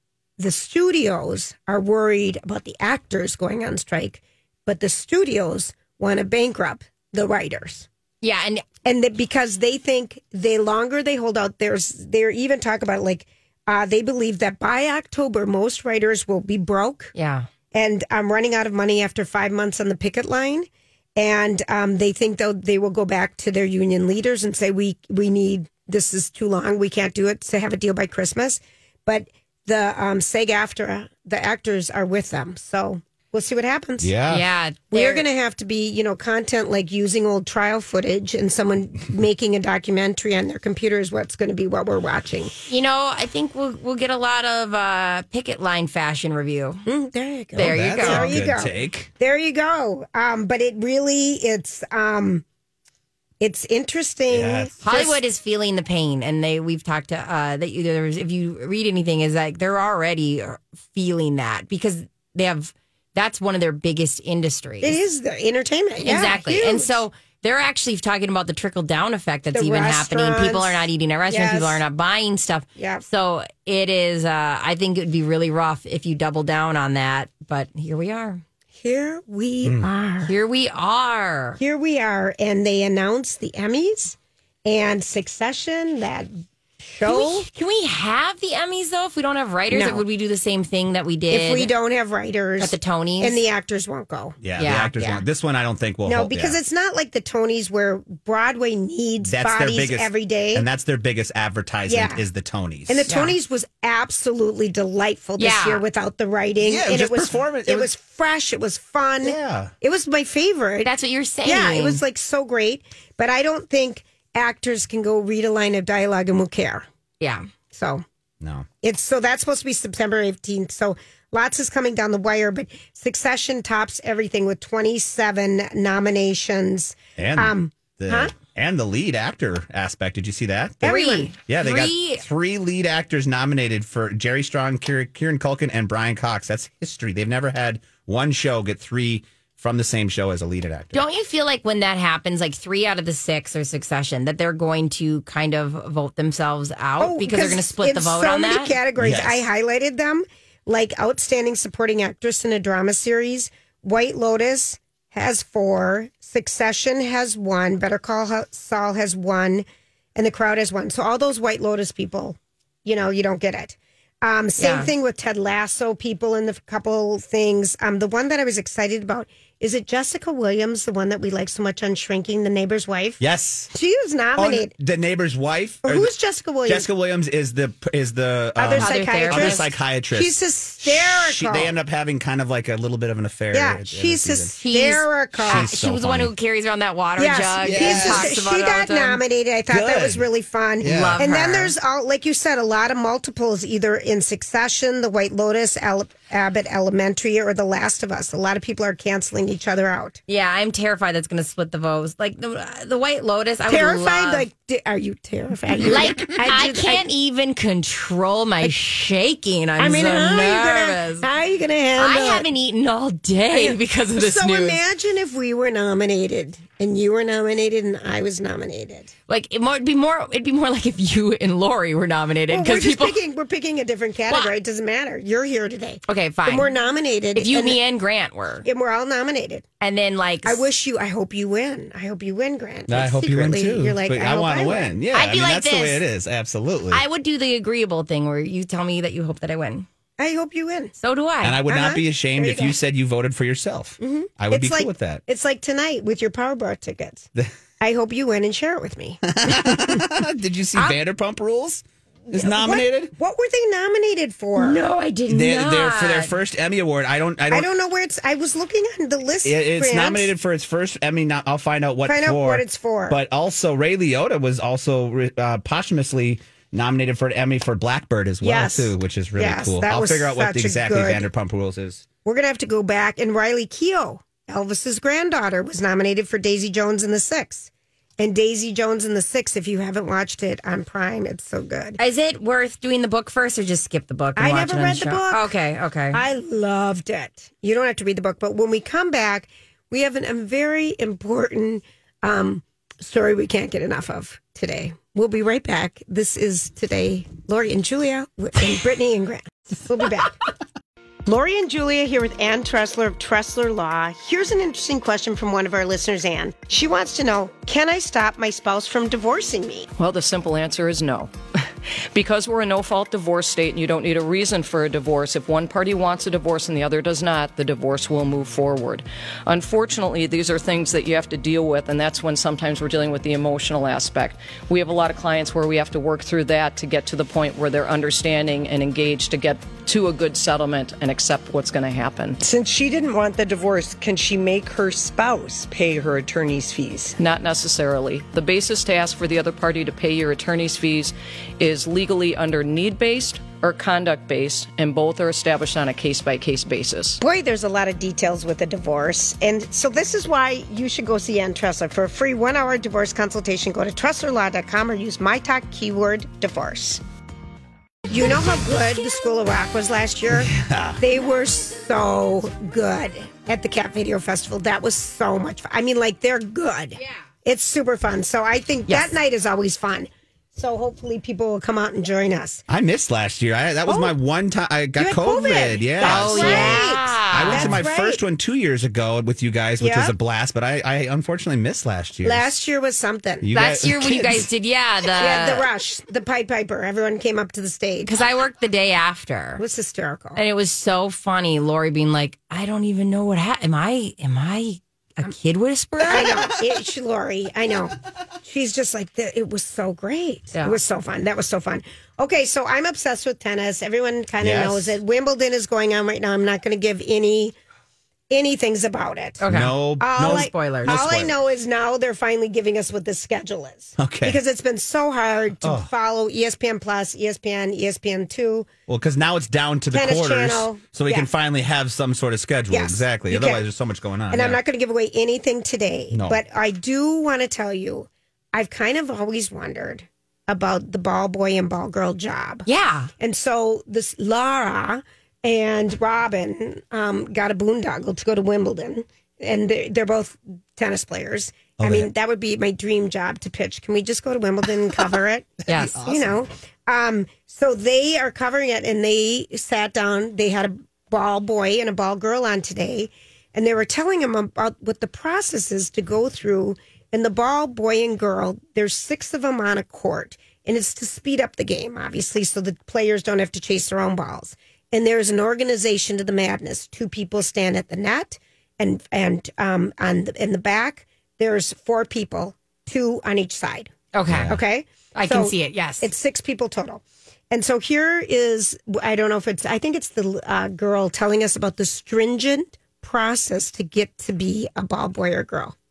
the studios are worried about the actors going on strike, but the studios want to bankrupt the writers. Yeah, and And that because they think the longer they hold out, there's they're even talk about it, like uh, they believe that by October most writers will be broke yeah, and um, running out of money after five months on the picket line. And um, they think they'll, they will go back to their union leaders and say, we, we need, this is too long. We can't do it to have a deal by Christmas. But the um, SAG after the actors are with them. So we'll see what happens. Yeah. yeah. We're They're- going to have to be, you know, content like using old trial footage and someone making a documentary on their computer is what's going to be what we're watching. You know, I think we'll we'll get a lot of uh, picket line fashion review. Mm, there you go. There you That's go. a There you good go. take. There you go. Um, but it really, it's um, It's interesting. Yes. Hollywood is feeling the pain, and they we've talked to uh, that you, there's if you read anything is like they're already feeling that because they have that's one of their biggest industries. It is the entertainment. Yeah, exactly, and huge. so they're actually talking about the trickle down effect that's The even happening. People restaurants. are not eating at restaurants. People Yes. are not buying stuff. Yeah. So it is. Uh, I think it would be really rough if you double down on that. But here we are. here we are. Here we are. Here we are. And they announced the Emmys and Succession, that Can show. we, can we have the Emmys though? If we don't have writers, No. Or would we do the same thing that we did? if we don't have writers at the Tonys and the actors won't go. Yeah, Yeah, the actors yeah. want this one. I don't think will. No, hold- because yeah. it's not like the Tonys where Broadway needs that's their bodies biggest every day. and that's their biggest advertisement Yeah. is the Tonys. And the Yeah. Tonys was absolutely delightful this Yeah. year without the writing. Yeah, it was and just performance. It, It was, was- fresh. It was fun. Yeah. It was my favorite. That's what you're saying. yeah, it was like so great. But I don't think actors can go read a line of dialogue and we'll care. yeah. So no, it's so that's supposed to be September 18th. So lots is coming down the wire, but Succession tops everything with 27 nominations. and Um, the huh? and the lead actor aspect. Did you see that? Every- Three. Everyone. yeah, they Three. got three lead actors nominated for Jerry Strong, Kier- Kieran Culkin, and Brian Cox. That's history. They've never had one show get three from the same show as a lead actor. Don't you feel like when that happens, like three out of the six are succession, that they're going to kind of vote themselves out because they're going to split the Oh, in vote so on many that? categories. Yes. I highlighted them like outstanding supporting actress in a drama series. White Lotus has four. Succession has one. Better Call Ha- Saul has one, and The Crowd has one. So all those White Lotus people, you know, you don't get it. Um, same Yeah. thing with Ted Lasso people in the couple things. Um, the one that I was excited about is it Jessica Williams, the one that we like so much on Shrinking, the neighbor's wife. yes. She was On nominated. the neighbor's wife. or Who's the- Jessica Williams? Jessica Williams is the is the um, other Other psychiatrist. other therapist. psychiatrist. She's hysterical. She- they end up having kind of like a little bit of an affair. at the yeah, end of she's the season. She's- hysterical. Uh, She's she so was the one funny. who carries around that water jug. she's and hysterical. talks about she it all got the time. nominated. I thought that Good. was really fun. Yeah. Love and then her. there's all, like you said, a lot of multiples either in Succession, The White Lotus, Al- Abbott Elementary, or The Last of Us. A lot of people are canceling each other out. Yeah, I'm terrified that's going to split the votes. Like the, the White Lotus, I would terrified? love. Like, di- are you terrified? Like, I, just- can't even control my shaking. I'm I mean, so how are you nervous. gonna? How are you gonna handle? I it? haven't eaten all day because of this So news. imagine if we were nominated and you were nominated and I was nominated. Like it would be more. It'd be more like if you and Lori were nominated Well, we're because just people. picking. We're picking a different category. It doesn't matter. You're here today. okay, And we're fine. nominated. If you, and, me, and Grant were, and we're all nominated. and then like I wish you. I hope you win. I hope you win, Grant. I Like, hope you win secretly, too. You're like, but I, I, want to win. Yeah, I'd I be mean like that's the way it this. is. Absolutely. I would do the agreeable thing where you tell me that you hope that I win. I hope you win. So do I. and I would Uh-huh. not be ashamed There you if you go. said you voted for yourself. I would be like cool with that. It's like tonight with your Powerball tickets. I hope you win and share it with me. Did you see Vanderpump Rules? Is nominated. What, what were they nominated for? no, I did They, not. they're for their first Emmy award. I don't. I don't. I don't know where it's. I was looking on the list. it- it's Grant. nominated for its first Emmy. Not, I'll find out what Find out for. what it's for. But also, Ray Liotta was also uh, posthumously nominated for an Emmy for Blackbird as well, Yes. too, which is really Yes, cool. that I'll was figure out what such the, a exactly good- Vanderpump Rules is. We're gonna have to go back. And Riley Keough, Elvis's granddaughter, was nominated for Daisy Jones and the Six. And Daisy Jones and the Six. If you haven't watched it on Prime, it's so good. Is it worth doing the book first or just skip the book? and I watch never it on read the, the show? book. Okay, okay. I loved it. You don't have to read the book, but when we come back, we have an, a very important um, story we can't get enough of today. We'll be right back. This is today, Lori and Julia with- and Brittany and Grant. We'll be back. Lori and Julia here with Ann Tressler of Tressler Law. Here's an interesting question from one of our listeners, Ann. She wants to know Can I stop my spouse from divorcing me? Well, the simple answer is no. because we're a no fault divorce state and you don't need a reason for a divorce, if one party wants a divorce and the other does not, the divorce will move forward. Unfortunately, these are things that you have to deal with, and that's when sometimes we're dealing with the emotional aspect. We have a lot of clients where we have to work through that to get to the point where they're understanding and engaged to get to a good settlement and accept what's going to happen. Since she didn't want the divorce, can she make her spouse pay her attorney's fees? Not necessarily. The basis to ask for the other party to pay your attorney's fees is legally under need based or conduct based, and both are established on a case by case basis. Boy, there's a lot of details with a divorce. And so this is why you should go see Ann Tressler. For a free one hour divorce consultation, go to TresslerLaw.com or use my talk keyword divorce. You know how good the School of Rock was last year? They were so good at the Cat Video Festival. That was so much fun. I mean, like, they're good. Yeah. It's super fun. So I think that night is always fun. So hopefully people will come out and join us. I missed last year. I, that was my one time. I got Oh. had COVID. COVID. Oh, Yeah. That's so- right. I went to my That's right. first one two years ago with you guys, which Yeah. was a blast. But I, I unfortunately missed last year. Last year was something. You Last guys- year when you guys did, yeah, Yeah, the the rush, the Pied Piper. Everyone came up to the stage. It because I worked the day after. was hysterical. And it was so funny, Lori being like, I don't even know what happened. Am I am I a kid whisperer? I know. It, she, Lori, I know. She's just like, the, it was so great. Yeah. It was so fun. That was so fun. Okay, so I'm obsessed with tennis. Everyone kind of Yes. knows it. Wimbledon is going on right now. I'm not going to give any any things about it. Okay. No, All no I- spoilers. All No I spoilers. know is now they're finally giving us what the schedule is. Okay. Oh. Because it's been so hard to follow E ESPN Plus, ESPN, ESPN Two. Well, because now it's down to the Tennis quarters, Channel. so we Yeah. can finally have some sort of schedule. Yes, exactly. you Otherwise, can. there's so much going on. And I'm yeah. not going to give away anything today. No. But I do want to tell you, I've kind of always wondered about the ball boy and ball girl job. yeah. And so this Lara and Robin um, got a boondoggle to go to Wimbledon, and they're, they're both tennis players. I mean, that would be my dream job to pitch. Can we just go to Wimbledon and cover it? Yes. You know, um, so they are covering it, and they sat down. They had a ball boy and a ball girl on today, and they were telling him about what the process is to go through. And the ball boy and girl, there's six of them on a court, and it's to speed up the game, obviously, so the players don't have to chase their own balls. And there's an organization to the madness. Two people stand at the net, and and um, on the, in the back, there's four people, two on each side. Okay. Okay. I can see it, yes. It's six people total. And so here is, I don't know if it's, I think it's the uh, girl telling us about the stringent process to get to be a ball boy or girl.